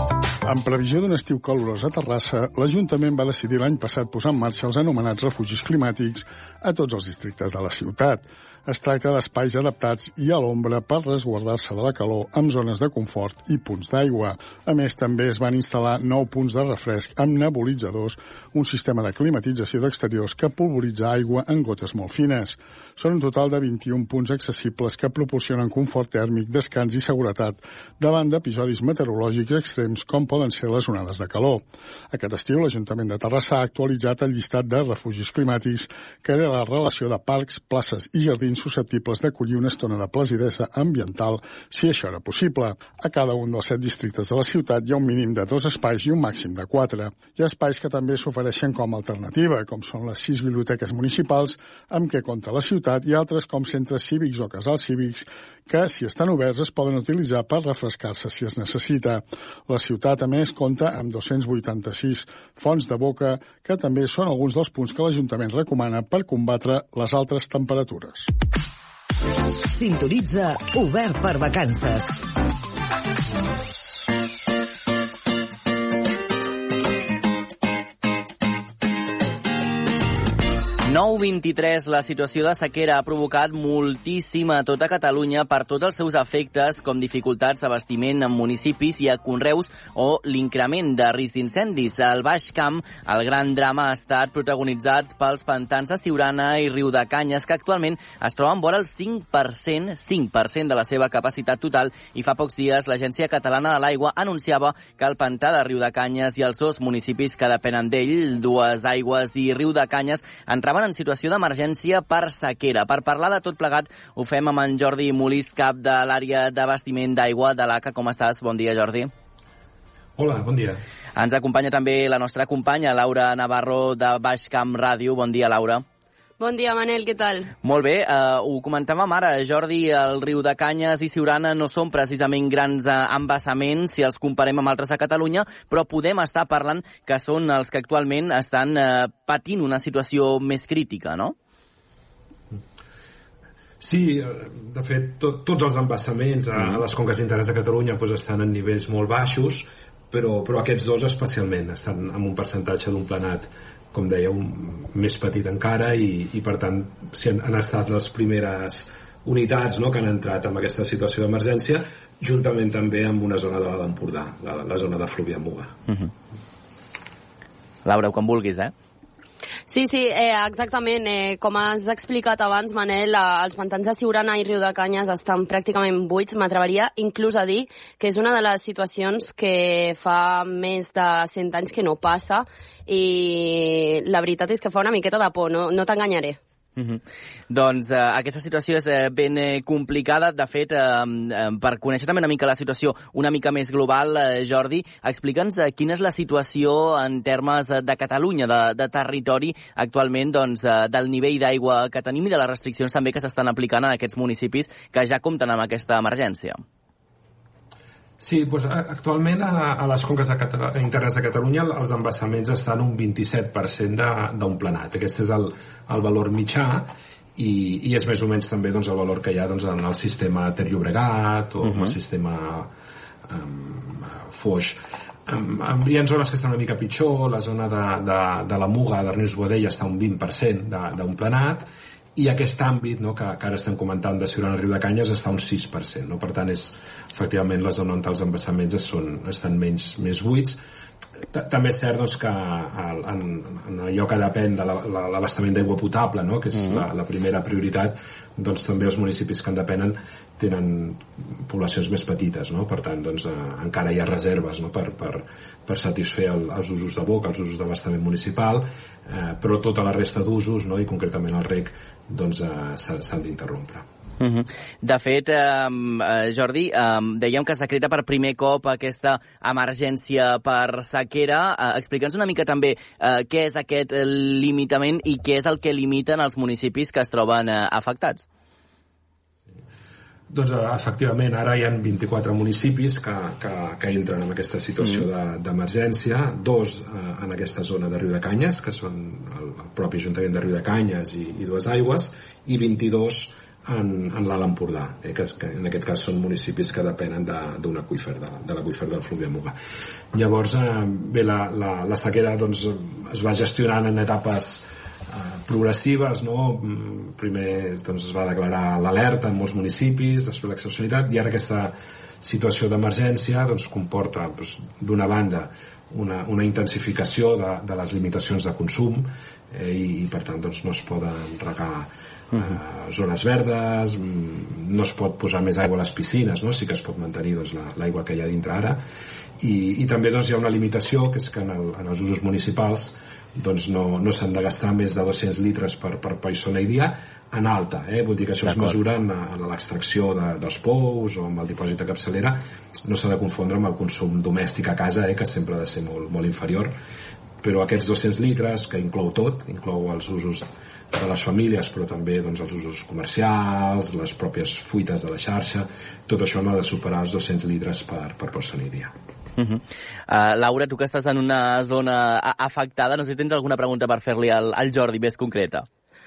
En previsió d'un estiu calorós a Terrassa, l'Ajuntament va decidir l'any passat posar en marxa els anomenats refugis climàtics a tots els districtes de la ciutat. Es tracta d'espais adaptats i a l'ombra per resguardar-se de la calor amb zones de confort i punts d'aigua. A més, també es van instal·lar nou punts de refresc amb nebulitzadors, un sistema de climatització d'exteriors que pulveritza aigua en gotes molt fines. Són un total de 21 punts accessibles que proporcionen confort tèrmic, descans i seguretat davant d'episodis meteorològics extrems com poden ser les onades de calor. Aquest estiu l'Ajuntament de Terrassa ha actualitzat el llistat de refugis climàtics que era la relació de parcs, places i jardins susceptibles d'acollir una estona de placidesa ambiental si això era possible. A cada un dels set districtes de la ciutat hi ha un mínim de dos espais i un màxim de quatre. Hi ha espais que també s'ofereixen com a alternativa, com són les sis biblioteques municipals amb què compta la ciutat i altres com centres cívics o casals cívics que, si estan oberts, es poden utilitzar per refrescar-se si es necessita. La ciutat, a més, compta amb 286 fonts de boca, que també són alguns dels punts que l'Ajuntament recomana per combatre les altres temperatures. Sintonitza Obert per Vacances. 9.23, la situació de sequera ha provocat moltíssima a tota Catalunya per tots els seus efectes, com dificultats d'abastiment en municipis i a conreus o l'increment de risc d'incendis. Al Baix Camp, el gran drama ha estat protagonitzat pels pantans de Siurana i Riu de Canyes, que actualment es troben vora el 5%, 5% de la seva capacitat total, i fa pocs dies l'Agència Catalana de l'Aigua anunciava que el pantà de Riu de Canyes i els dos municipis que depenen d'ell, Dues Aigües i Riu de Canyes, entraven en situació d'emergència per sequera. Per parlar de tot plegat ho fem amb en Jordi Molís, cap de l'àrea d'abastiment d'aigua de l'ACA. Com estàs? Bon dia, Jordi. Hola, bon dia. Ens acompanya també la nostra companya, Laura Navarro, de Baix Camp Ràdio. Bon dia, Laura. Bon dia, Manel, què tal? Molt bé, uh, ho comentàvem ara, Jordi, el riu de Canyes i Siurana no són precisament grans uh, embassaments si els comparem amb altres a Catalunya, però podem estar parlant que són els que actualment estan uh, patint una situació més crítica, no? Sí, de fet, tot, tots els embassaments a, a les conques internes de Catalunya doncs, estan en nivells molt baixos, però, però aquests dos especialment estan en un percentatge d'un planat com dèieu, més petit encara i, i per tant si han, han estat les primeres unitats no, que han entrat en aquesta situació d'emergència juntament també amb una zona de l'Empordà, la, la zona de Fluvià Muga. Uh -huh. Laura, quan vulguis, eh? Sí, sí, eh, exactament. Eh, com has explicat abans, Manel, eh, els pantans de Siurana i Riu de Canyes estan pràcticament buits. M'atreveria inclús a dir que és una de les situacions que fa més de 100 anys que no passa i la veritat és que fa una miqueta de por, no, no t'enganyaré. Uh -huh. Doncs eh, aquesta situació és eh, ben eh, complicada. De fet, eh, eh, per conèixer també una mica la situació una mica més global, eh, Jordi, explica'ns eh, quina és la situació en termes eh, de Catalunya, de, de territori, actualment, doncs, eh, del nivell d'aigua que tenim i de les restriccions també que s'estan aplicant en aquests municipis que ja compten amb aquesta emergència. Sí, doncs actualment a, a les conques de Cata internes de Catalunya els embassaments estan un 27% d'un planat. Aquest és el, el valor mitjà i, i és més o menys també doncs, el valor que hi ha doncs, en el sistema Ter Llobregat o uh -huh. el sistema um, Foix. Um, hi ha zones que estan una mica pitjor, la zona de, de, de la Muga, d'Ernest Boadell, està un 20% d'un planat, i aquest àmbit no, que, que ara estem comentant de Ciurana Riu de Canyes està un 6%. No? Per tant, és efectivament la zona on els embassaments són, estan menys, més buits també és cert doncs, que en, en allò que depèn de l'abastament d'aigua potable, no? que és mm -hmm. la, la primera prioritat, doncs també els municipis que en depenen tenen poblacions més petites, no? per tant doncs, eh, encara hi ha reserves no? per, per, per satisfer el, els usos de boca, els usos d'abastament municipal, eh, però tota la resta d'usos, no? i concretament el rec, doncs, eh, s'han d'interrompre. -huh. De fet, eh, Jordi, eh, dèiem que es decreta per primer cop aquesta emergència per sequera. Eh, Explica'ns una mica també eh, què és aquest limitament i què és el que limiten els municipis que es troben eh, afectats. Doncs efectivament, ara hi ha 24 municipis que, que, que entren en aquesta situació mm. d'emergència, de, dos eh, en aquesta zona de Riu de Canyes, que són el, el propi Ajuntament de Riu de Canyes i, i dues aigües, i 22 en, en l'Alt Empordà, eh, que, que en aquest cas són municipis que depenen de- d'un aqüífer, de, de l'aqüífer del Fluvià Muga. Llavors, eh, bé, la, la, la sequera doncs, es va gestionant en etapes eh, progressives, no? Mm, Primer doncs, es va declarar l'alerta en molts municipis, després l'excepcionalitat, i ara aquesta situació d'emergència doncs, comporta, doncs, d'una banda, una, una intensificació de, de les limitacions de consum eh, i, i per tant doncs, no es poden regar eh, zones verdes, mm, no es pot posar més aigua a les piscines, no? sí que es pot mantenir doncs, la- l'aigua que hi ha dintre ara, i, i també doncs, hi ha una limitació, que és que en, el, en els usos municipals doncs, no, no s'han de gastar més de 200 litres per, per persona i dia en alta, eh? vull dir que això es mesura en, en l'extracció de, dels pous o amb el dipòsit de capçalera, no s'ha de confondre amb el consum domèstic a casa, eh? que sempre ha de ser molt, molt inferior, però aquests 200 litres, que inclou tot, inclou els usos de les famílies, però també doncs, els usos comercials, les pròpies fuites de la xarxa, tot això no ha de superar els 200 litres per, per persona i dia. Uh -huh. uh, Laura, tu que estàs en una zona afectada, no sé si tens alguna pregunta per fer-li al, al Jordi més concreta.